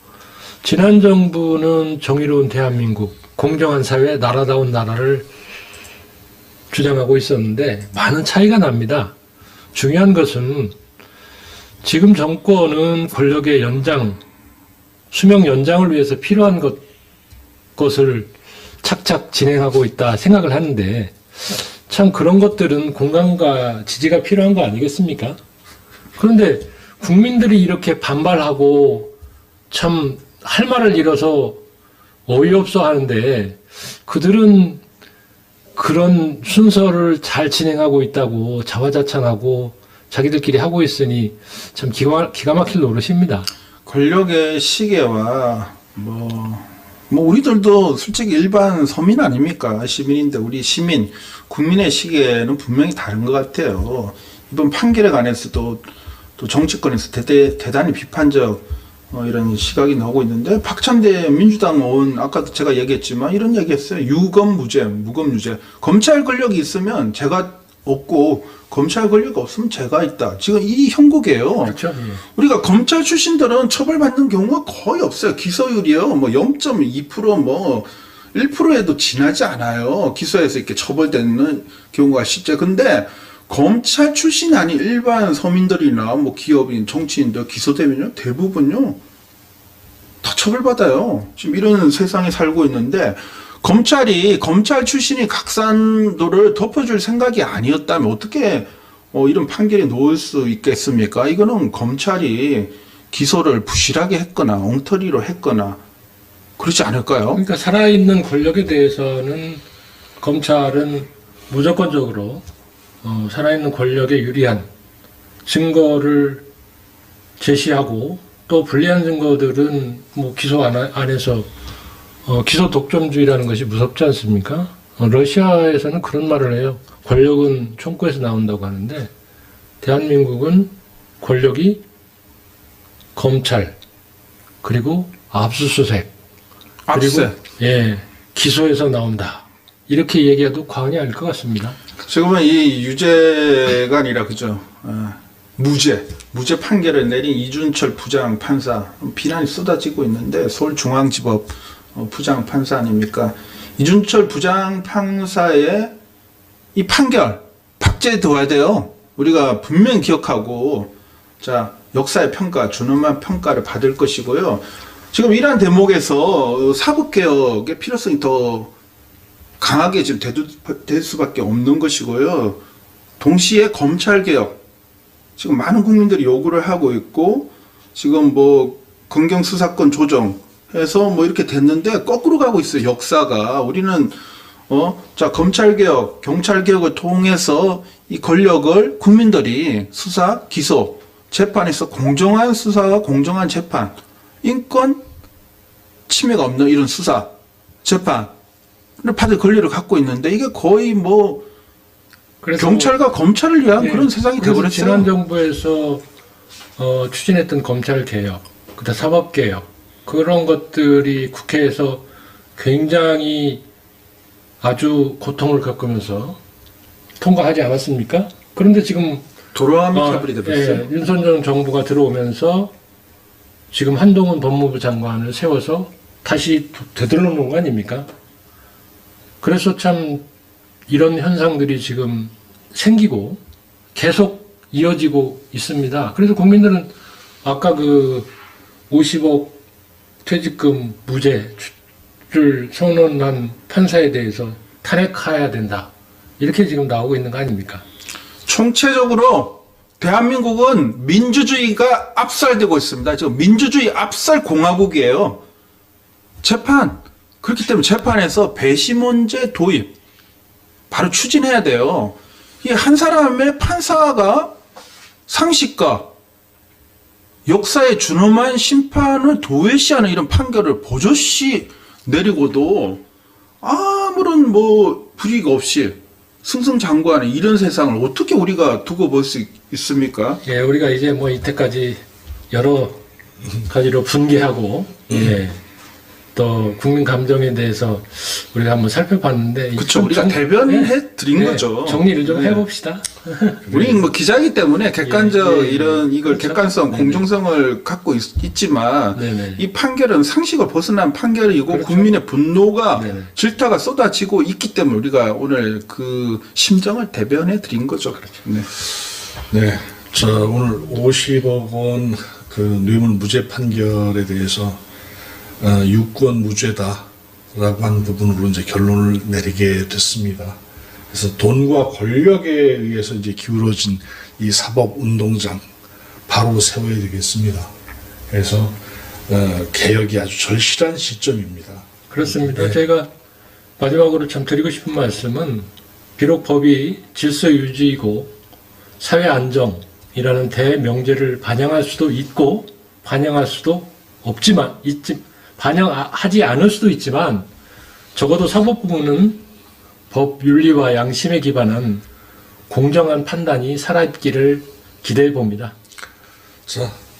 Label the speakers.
Speaker 1: 지난 정부는 정의로운 대한민국, 공정한 사회, 나라다운 나라를 주장하고 있었는데 많은 차이가 납니다. 중요한 것은 지금 정권은 권력의 연장, 수명 연장을 위해서 필요한 것, 것을 착착 진행하고 있다 생각을 하는데 참 그런 것들은 공감과 지지가 필요한 거 아니겠습니까? 그런데 국민들이 이렇게 반발하고 참 할 말을 잃어서 어이없어 하는데 그들은 그런 순서를 잘 진행하고 있다고 자화자찬하고 자기들끼리 하고 있으니 참 기가, 기가 막힐 노릇입니다.
Speaker 2: 권력의 시계와 뭐, 뭐 우리들도 솔직히 일반 서민 아닙니까? 시민인데 우리 시민, 국민의 시계는 분명히 다른 것 같아요. 이번 판결에 관해서도 또 정치권에서 대대, 대단히 비판적 어, 이런 시각이 나오고 있는데 박찬대 민주당 의원 아까도 제가 얘기했지만 이런 얘기했어요. 유검 무죄, 무검 유죄. 검찰 권력이 있으면 제가 없고 검찰 권력이 없으면 제가 있다. 지금 이 형국이에요.
Speaker 1: 그렇죠? 예.
Speaker 2: 우리가 검찰 출신들은 처벌받는 경우가 거의 없어요. 기소율이요. 뭐 0.2%뭐 1%에도 지나지 않아요. 기소해서 이렇게 처벌되는 경우가 실제. 근데 검찰 출신이 아닌 일반 서민들이나 뭐 기업인, 정치인들 기소되면요. 대부분요. 다 처벌받아요. 지금 이런 세상에 살고 있는데 검찰이 검찰 출신이 각산도를 덮어줄 생각이 아니었다면 어떻게 어, 이런 판결이 놓을 수 있겠습니까? 이거는 검찰이 기소를 부실하게 했거나 엉터리로 했거나 그렇지 않을까요?
Speaker 1: 그러니까 살아있는 권력에 대해서는 검찰은 무조건적으로 어, 살아있는 권력에 유리한 증거를 제시하고 또 불리한 증거들은 뭐 기소 안, 하- 안 해서 어, 기소 독점주의라는 것이 무섭지 않습니까? 어, 러시아에서는 그런 말을 해요. 권력은 총구에서 나온다고 하는데 대한민국은 권력이 검찰 그리고 압수수색
Speaker 2: 압수세.
Speaker 1: 그리고 예 기소에서 나온다 이렇게 얘기해도 과언이 아닐 것 같습니다.
Speaker 2: 지금은 이 유죄가 아니라 그죠? 어, 무죄, 무죄 판결을 내린 이준철 부장 판사 비난이 쏟아지고 있는데 서울중앙지법 어, 부장 판사 아닙니까? 이준철 부장 판사의 이 판결 박제되어야 돼요. 우리가 분명히 기억하고 자 역사의 평가, 준엄한 평가를 받을 것이고요. 지금 이러한 대목에서 어, 사법개혁의 필요성이 더 강하게 지금 대두, 될 수밖에 없는 것이고요. 동시에 검찰개혁. 지금 많은 국민들이 요구를 하고 있고, 지금 뭐, 검경수사권 조정 해서 뭐 이렇게 됐는데, 거꾸로 가고 있어요, 역사가. 우리는, 어, 자, 검찰개혁, 경찰개혁을 통해서 이 권력을 국민들이 수사, 기소, 재판에서 공정한 수사와 공정한 재판, 인권 침해가 없는 이런 수사, 재판, 을 받을 권리를 갖고 있는데 이게 거의 뭐 경찰과 검찰을 위한
Speaker 1: 예,
Speaker 2: 그런 세상이
Speaker 1: 그래서
Speaker 2: 되어버렸어요.
Speaker 1: 지난 정부에서 어, 추진했던 검찰 개혁, 그다음 사법 개혁 그런 것들이 국회에서 굉장히 아주 고통을 겪으면서 통과하지 않았습니까? 그런데 지금
Speaker 2: 도로아미
Speaker 1: 어. 예, 윤석열 정부가 들어오면서 지금 한동훈 법무부 장관을 세워서 다시 도- 되돌려 놓은 거 아닙니까? 그래서 참 이런 현상들이 지금 생기고 계속 이어지고 있습니다. 그래서 국민들은 아까 그 50억 퇴직금 무죄를 선언한 판사에 대해서 탄핵해야 된다. 이렇게 지금 나오고 있는 거 아닙니까?
Speaker 2: 총체적으로 대한민국은 민주주의가 압살되고 있습니다. 지금 민주주의 압살 공화국이에요. 재판 그렇기 때문에 재판에서 배심원제 도입 바로 추진해야 돼요. 이 한 사람의 판사가 상식과 역사에 준엄한 심판을 도외시하는 이런 판결을 버젓이 내리고도 아무런 뭐 불이익 없이 승승장구하는 이런 세상을 어떻게 우리가 두고 볼 수 있습니까?
Speaker 1: 예, 우리가 이제 뭐 이때까지 여러 가지로 분개하고 예, 또 국민 감정에 대해서 우리가 한번 살펴봤는데
Speaker 2: 그렇죠.
Speaker 1: 좀
Speaker 2: 우리가
Speaker 1: 정-
Speaker 2: 대변해 드린
Speaker 1: 예,
Speaker 2: 거죠.
Speaker 1: 정리를 좀
Speaker 2: 네.
Speaker 1: 해봅시다.
Speaker 2: 우리 뭐 기자이기 때문에 객관적
Speaker 1: 예, 예, 예.
Speaker 2: 이런 이걸
Speaker 1: 그렇죠.
Speaker 2: 객관성,
Speaker 1: 네네.
Speaker 2: 공정성을 갖고 있, 지만
Speaker 1: 네네.
Speaker 2: 이 판결은 상식을 벗어난 판결이고
Speaker 1: 그렇죠.
Speaker 2: 국민의 분노가
Speaker 1: 네네.
Speaker 2: 질타가 쏟아지고 있기 때문에 우리가 오늘 그 심정을 대변해 드린 거죠. 네.
Speaker 3: 네. 자, 오늘 50억 원 그 뇌물 무죄 판결에 대해서 어, 유권 무죄다라고 한 부분으로 이제 결론을 내리게 됐습니다. 그래서 돈과 권력에 의해서 이제 기울어진 이 사법 운동장 바로 세워야 되겠습니다. 그래서 어, 개혁이 아주 절실한 시점입니다.
Speaker 1: 그렇습니다.
Speaker 3: 네.
Speaker 1: 제가 마지막으로 참 드리고 싶은 말씀은 비록 법이 질서 유지이고 사회 안정이라는 대명제를 반영할 수도 있고 반영할 수도 없지만 있지 반영하지 않을 수도 있지만 적어도 사법부는 법 윤리와 양심에 기반한 공정한 판단이 살아있기를 기대해 봅니다.
Speaker 3: 자,